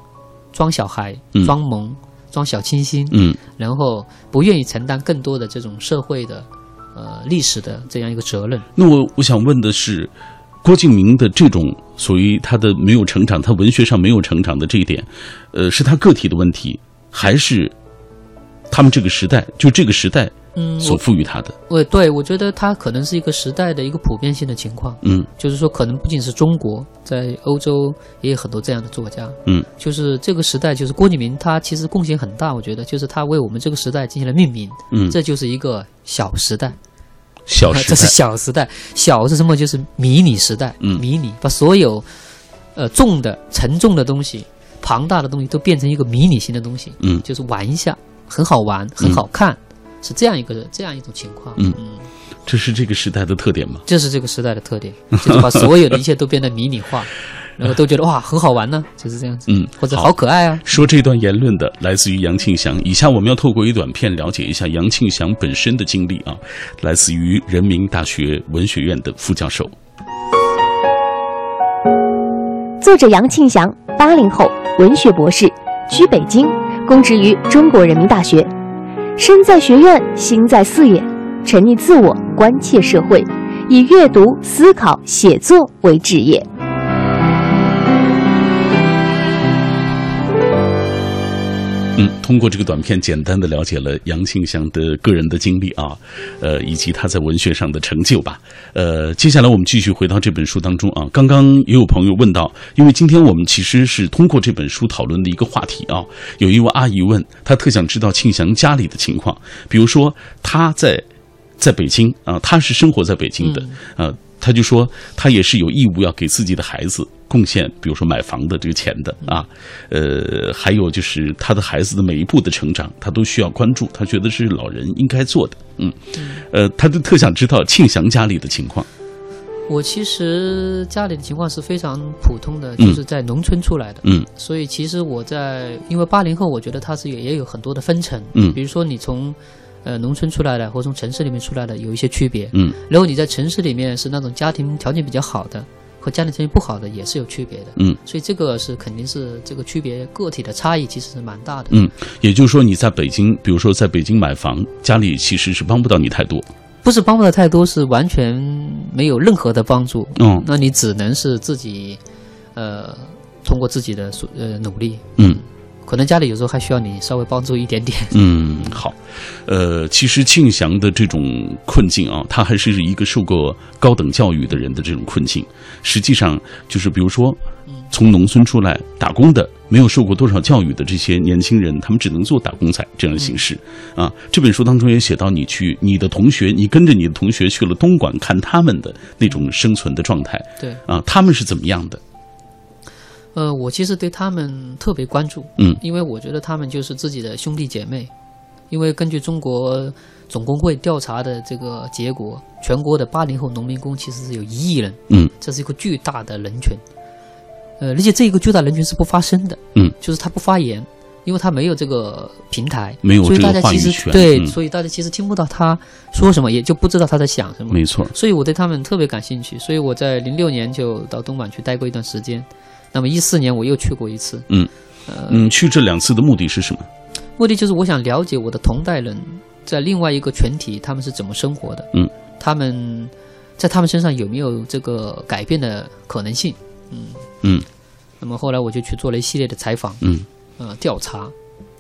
装小孩嗯、装萌、装小清新，嗯然后不愿意承担更多的这种社会的、呃历史的这样一个责任。那我我想问的是，郭敬明的这种属于他的没有成长，他文学上没有成长的这一点，呃，是他个体的问题，还是他们这个时代就这个时代嗯，所我赋予他的？我对我觉得它可能是一个时代的一个普遍性的情况。嗯就是说，可能不仅是中国，在欧洲也有很多这样的作家。嗯，就是这个时代，就是郭敬明，他其实贡献很大，我觉得，就是他为我们这个时代进行了命名，嗯，这就是一个小时代。小时 这是代，小时代，小是什么？就是迷你时代，嗯迷你把所有呃重的、沉重的东西、庞大的东西都变成一个迷你型的东西，嗯就是玩一下，很好玩，很好看，是这样一个这样一种情况。嗯嗯，这是这个时代的特点吗？这是这个时代的特点， 就是把所有的一切都变得迷你 化，然后都觉得哇很好玩呢，就是这样子，嗯，或者好可爱啊，说这段言论的来自于杨庆祥。以下我们要透过一短片了解一下杨庆祥本身的经历啊，来自于人民大学文学院的副教授。作者杨庆祥，八零后，文学博士，居北京，供职于中国人民大学。身在学院，心在四野，沉溺自我，关切社会，以阅读、思考、写作为职业。嗯，通过这个短片，简单的了解了杨庆祥的个人的经历啊，呃，以及他在文学上的成就吧。呃，接下来我们继续回到这本书当中啊。刚刚也有朋友问到，因为今天我们其实是通过这本书讨论的一个话题啊。有一位阿姨问，她特想知道庆祥家里的情况，比如说他在在北京啊，他是生活在北京的，呃，他就说他也是有义务要给自己的孩子贡献，比如说买房的这个钱的啊，呃，还有就是他的孩子的每一步的成长，他都需要关注，他觉得是老人应该做的，嗯，呃，他就特想知道庆祥家里的情况，我其实家里的情况是非常普通的，就是在农村出来的，嗯所以其实我在因为八零后，我觉得他是也也有很多的分层，嗯比如说你从呃农村出来的或从城市里面出来的有一些区别，嗯然后你在城市里面是那种家庭条件比较好的和家庭条件不好的也是有区别的，嗯，所以这个是肯定是这个区别个体的差异其实是蛮大的，嗯，也就是说你在北京，比如说在北京买房，家里其实是帮不到你太多，不是帮不了太多，是完全没有任何的帮助。嗯那你只能是自己，呃，通过自己的所呃努力，嗯。可能家里有时候还需要你稍微帮助一点 点。嗯，好，呃，其实庆祥的这种困境啊，他还是一个受过高等教育的人的这种困境。实际上，就是比如说，从农村出来打工的，没有受过多少教育的这些年轻人，他们只能做打工仔这样的形式、嗯啊。这本书当中也写到，你去你的同学，你跟着你的同学去了东莞，看他们的那种生存的状态对，啊，他们是怎么样的？呃，我其实对他们特别关注，嗯因为我觉得他们就是自己的兄弟姐妹。因为根据中国总工会调查的这个结果，全国的八零后农民工其实是有一亿人，嗯，这是一个巨大的人群。呃，而且这一个巨大人群是不发声的，嗯，就是他不发言，因为他没有这个平台，没有所以这大个家话其语实权对，嗯所以大家其实听不到他说什么，也就不知道他在想什么。没错，所以我对他们特别感兴趣，所以我在零六年就到东莞去待过一段时间，那么一四年我又去过一次，嗯，去这两次的目的是什么？目的就是我想了解我的同代人在另外一个群体他们是怎么生活的，嗯，他们在他们身上有没有这个改变的可能性，嗯嗯，那么后来我就去做了一系列的采访，嗯，呃，调查，